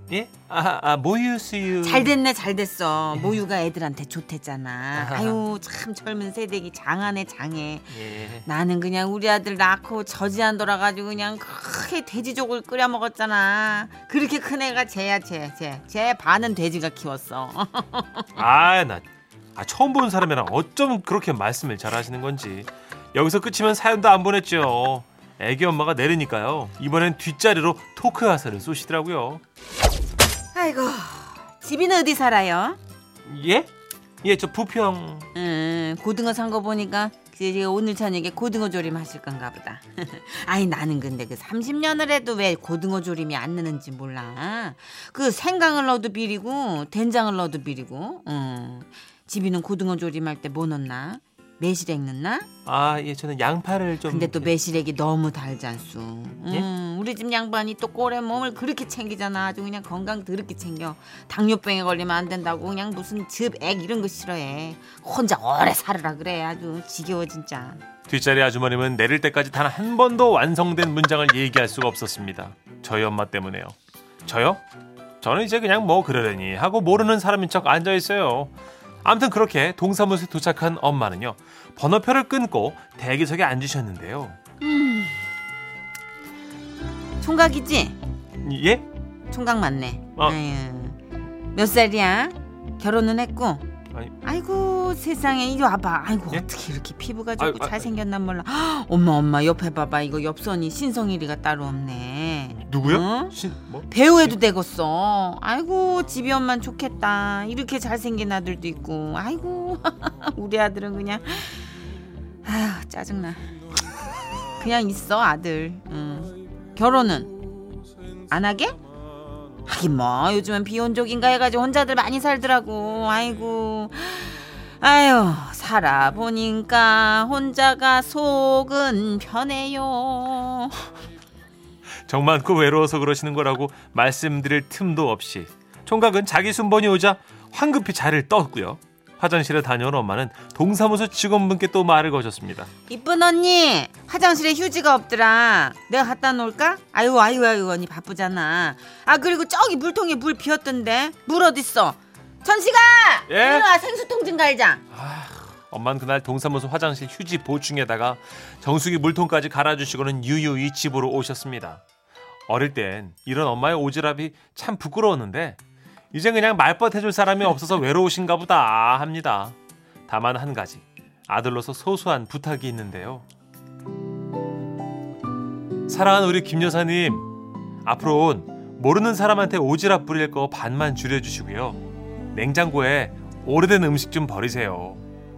예? 아, 아 모유 수유. 잘 됐네 잘 됐어 모유가 애들한테 좋댔잖아 아유 참 젊은 세대기 장하네 장해 예. 나는 그냥 우리 아들 낳고 저지안 돌아가지고 그냥 크게 돼지족을 끓여 먹었잖아 그렇게 큰 애가 쟤야 쟤쟤쟤 반은 돼지가 키웠어 아, 나 아, 처음 본 사람이랑 어쩜 그렇게 말씀을 잘하시는 건지. 여기서 끝이면 사연도 안 보냈죠. 애기 엄마가 내리니까요. 이번엔 뒷자리로 토크 화살을 쏘시더라고요. 아이고 집이는 어디 살아요? 예? 예, 저 부평. 음 고등어 산 거 보니까 이제 오늘 저녁에 고등어 조림 하실 건가 보다. 아니 나는 근데 그 30년을 해도 왜 고등어 조림이 안 느는지 몰라. 그 생강을 넣어도 비리고 된장을 넣어도 비리고. 음. 집이는 고등어 조림할 때 뭐 넣나? 매실액 넣나? 아, 예, 저는 양파를 좀. 근데 또 이렇게- 매실액이 너무 달잖수. 예? 음, 우리 집 양반이 또 꼴에 몸을 그렇게 챙기잖아. 아주 그냥 건강 더럽게 챙겨. 당뇨병에 걸리면 안 된다고 그냥 무슨 즙액 이런 거 싫어해. 혼자 오래 살으라 그래. 아주 지겨워 진짜. 뒷자리 아주머님은 내릴 때까지 단 한 번도 완성된 문장을 얘기할 수가 없었습니다. 저희 엄마 때문에요. 저요? 저는 이제 그냥 뭐 그러려니 하고 모르는 사람인 척 앉아 있어요. 아무튼 그렇게 동사무소에 도착한 엄마는요. 번호표를 끊고 대기석에 앉으셨는데요. 총각이지? 예? 총각 맞네. 어. 아유, 몇 살이야? 결혼은 했고? 아니. 아이고 세상에 이거 와봐 아이고 예? 어떻게 이렇게 피부가 아유, 좋고 아유. 잘생겼나 몰라 헉, 엄마 엄마 옆에 봐봐 이거 옆선이 신성일이가 따로 없네 누구요? 응? 신 뭐? 배우해도 되겠어. 아이고 집이 엄만 좋겠다. 이렇게 잘생긴 아들도 있고. 아이고 우리 아들은 그냥 아 짜증나. 그냥 있어 아들. 응. 결혼은 안 하게? 하긴 뭐 요즘은 비혼족인가 해가지고 혼자들 많이 살더라고. 아이고. 아유 살아보니까 혼자가 속은 편해요. 정 많고 외로워서 그러시는 거라고 말씀드릴 틈도 없이 총각은 자기 순번이 오자 황급히 자리를 떴고요. 화장실에 다녀온 엄마는 동사무소 직원분께 또 말을 거셨습니다. 이쁜 언니 화장실에 휴지가 없더라 내가 갖다 놓을까? 아유 아유 아유 언니 바쁘잖아 아 그리고 저기 물통에 물 비었던데 물 어딨어 천식아 예? 일로 와 생수통 좀 갈자 엄마는 그날 동사무소 화장실 휴지 보충에다가 정수기 물통까지 갈아주시고는 유유히 집으로 오셨습니다. 어릴 땐 이런 엄마의 오지랖이 참 부끄러웠는데 이제 그냥 말벗 해줄 사람이 없어서 외로우신가 보다 합니다. 다만 한 가지 아들로서 소소한 부탁이 있는데요. 사랑하는 우리 김 여사님 앞으로 는 모르는 사람한테 오지랖 부릴 거 반만 줄여주시고요. 냉장고에 오래된 음식 좀 버리세요.